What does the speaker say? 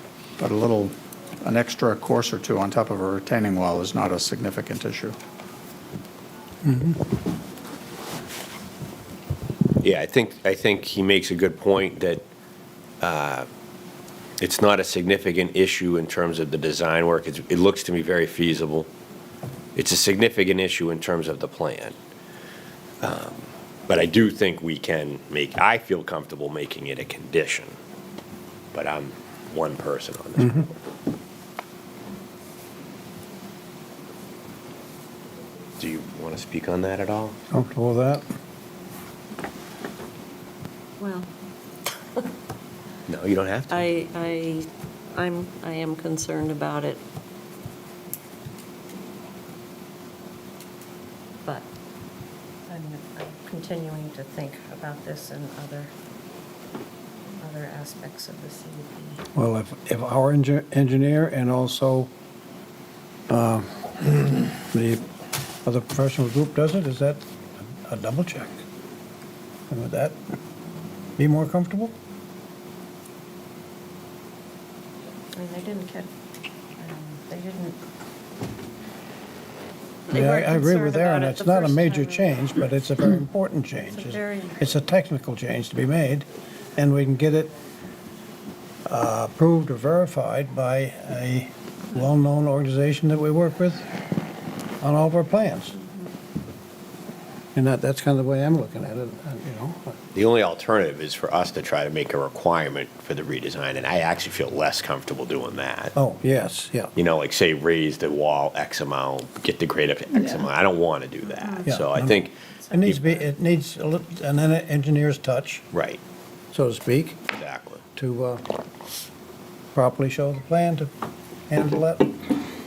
But a little, an extra course or two on top of a retaining wall is not a significant issue. Yeah, I think, I think he makes a good point that uh, it's not a significant issue in terms of the design work. It's- It looks to me very feasible. It's a significant issue in terms of the plan. Um, But I do think we can make, I feel comfortable making it a condition, but I'm one person on this. board. Do you want to speak on that at all? Comfortable with that? Well, No, you don't have to. I, I, I'm, I am concerned about it. But I'm I'm continuing to think about this and other, other aspects of the CUP. Well, if, if our engi- engineer and also uh, the other professional group does it, is that a double check? And would that be more comfortable? I mean, they didn't get, um, they didn't. they Yeah, I weren't I agree concerned with Aaron, about it it's the not a first major time around. change, but it's a very important change. It's a very- It's a technical change to be made, and we can get it uh, approved or verified by a well-known organization that we work with on all of our plans. Mm-hmm. And that, that's kind of the way I'm looking at it, uh, you know. The only alternative is for us to try to make a requirement for the redesign, and I actually feel less comfortable doing that. Oh, yes, yeah. You know, like say raise the wall X amount, get the grade up to X Yeah. amount. I don't want to do that. Yeah, So I no, think, It needs to be, it needs a lit- an en- engineer's touch, right, so to speak, exactly. to uh, properly show the plan to handle that.